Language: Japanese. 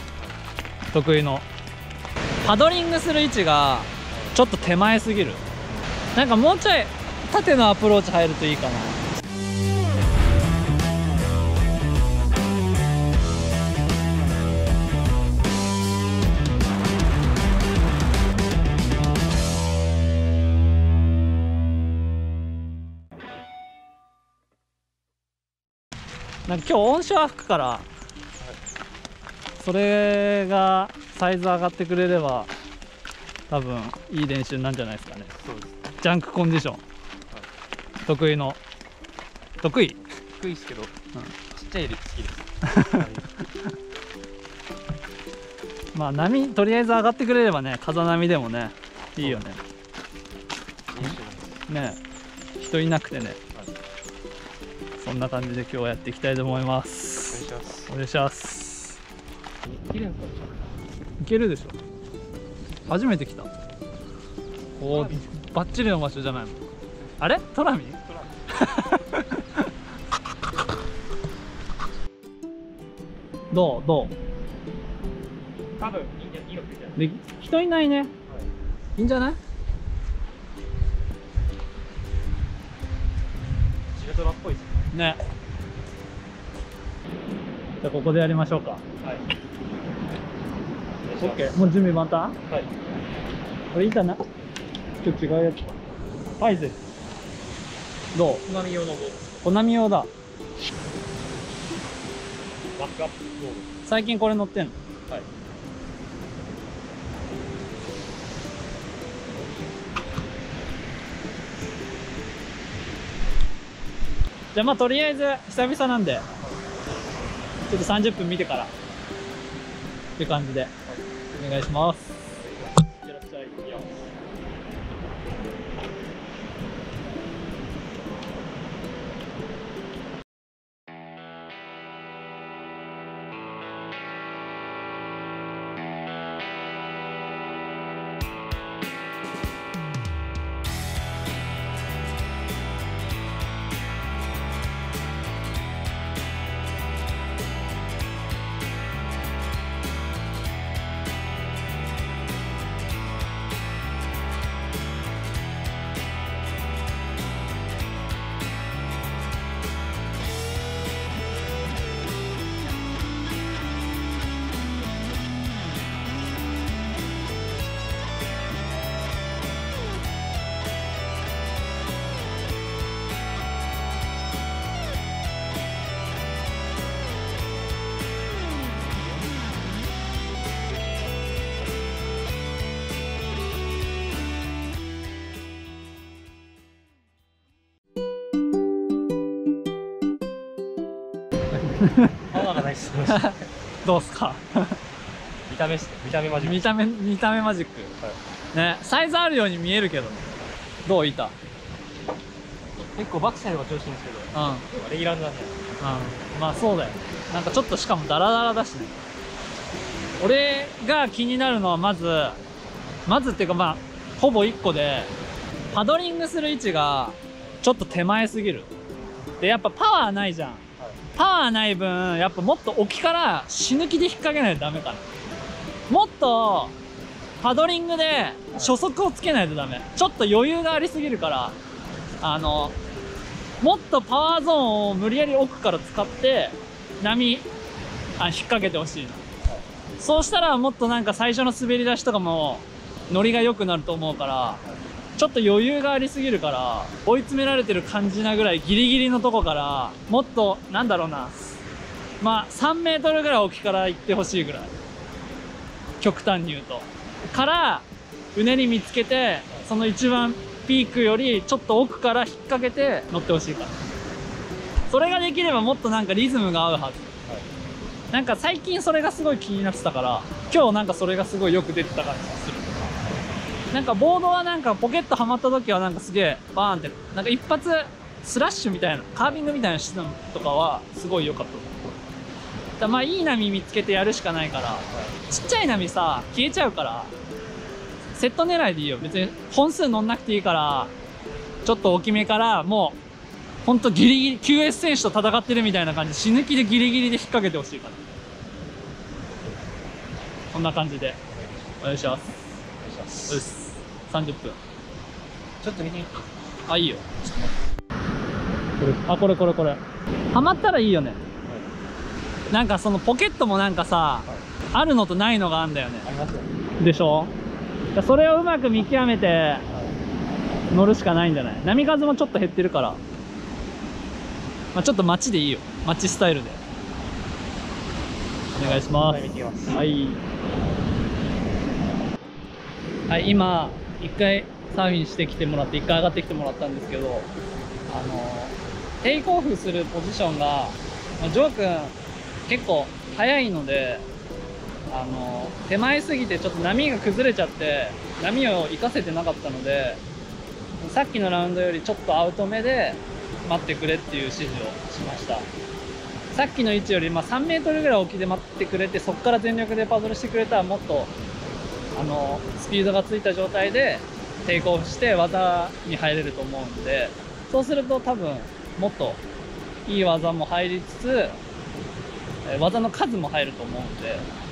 得意の。パドリングする位置がちょっと手前すぎる。なんかもうちょい縦のアプローチ入るといいかな。なんか今日音章は吹くからそれがサイズ上がってくれれば多分いい練習なんじゃないですかね。ジャンクコンディション。得意の。得意？低いですけど、ちっちゃいより好きです。まあ波とりあえず上がってくれればね風波でもねいいよね。ね。人いなくてねそんな感じで今日はやっていきたいと思います。お願いします。いけるでしょ。初めて来た。おーバッチリの場所じゃないの。あれ？トラミどう？どう？多分いい人いないね。いいんじゃない？ジルトラっぽいですね。ねじゃあここでやりましょうか。はい。オッケー。もう準備またはい。これいいかな？ちょっと違うやつ。パイゼどう？津波用のボーコナミ用だ。ドバックアップボー最近これ乗ってんの？ドはいじゃあまあとりあえず久々なんでちょっと30分見てからって感じでお願いします。パワーがないっすどうすか？見た目っすね。見た目マジ見た目見た目マジック。ねサイズあるように見えるけど。ねどう？いたうん結構バックサイドが調子いいんですけど。うん。レギュラーなんで。まあそうだよ。なんかちょっとしかもダラダラだしね。俺が気になるのはまずまずっていうかまあほぼ1個でパドリングする位置がちょっと手前すぎる。でやっぱパワーないじゃんパワーない分やっぱもっと沖から死ぬ気で引っ掛けないとダメかな。もっとパドリングで初速をつけないとダメ。ちょっと余裕がありすぎるからあのもっとパワーゾーンを無理やり奥から使って波あ引っ掛けてほしいなそうしたらもっとなんか最初の滑り出しとかもノリが良くなると思うからちょっと余裕がありすぎるから追い詰められてる感じなぐらいギリギリのとこからもっとなんだろうな。まあ3メートルぐらい沖から行ってほしいぐらい。極端に言うと。からうねり見つけてその一番ピークよりちょっと奥から引っ掛けて乗ってほしいから。それができればもっとなんかリズムが合うはず、なんか最近それがすごい気になってたから今日なんかそれがすごいよく出てた感じがするなんかボードはなんかポケットはまった時はなんかすげえバーンってなんか一発スラッシュみたいなカービングみたいなしてたのとかはすごい良かった。だまあいい波見つけてやるしかないから。ちっちゃい波さ消えちゃうからセット狙いでいいよ。別に本数乗んなくていいからちょっと大きめからもうほんとギリギリ QS 選手と戦ってるみたいな感じ死ぬ気でギリギリで引っ掛けてほしいから。こんな感じで。お願いします。お願いします30分ちょっと見てあいいよ。これあこれこれこれ。ハマったらいいよね。なんかそのポケットもなんかさ、あるのとないのがあんだよね。ありますよ。でしょ？だそれをうまく見極めて乗るしかないんじゃない？波数もちょっと減ってるから、まあ、ちょっと街でいいよ。街スタイルで。お願いします。はい。はい今一回サーフィンしてきてもらって一回上がってきてもらったんですけどあのテイクオフするポジションが、ジョー君結構速いのであの手前すぎてちょっと波が崩れちゃって波を生かせてなかったのでさっきのラウンドよりちょっとアウト目で待ってくれっていう指示をしました。さっきの位置よりま3メートルぐらい沖で待ってくれてそこから全力でパドルしてくれたらもっとあのスピードがついた状態でテイクオフして技に入れると思うんでそうすると多分もっといい技も入りつつ技の数も入ると思うんで、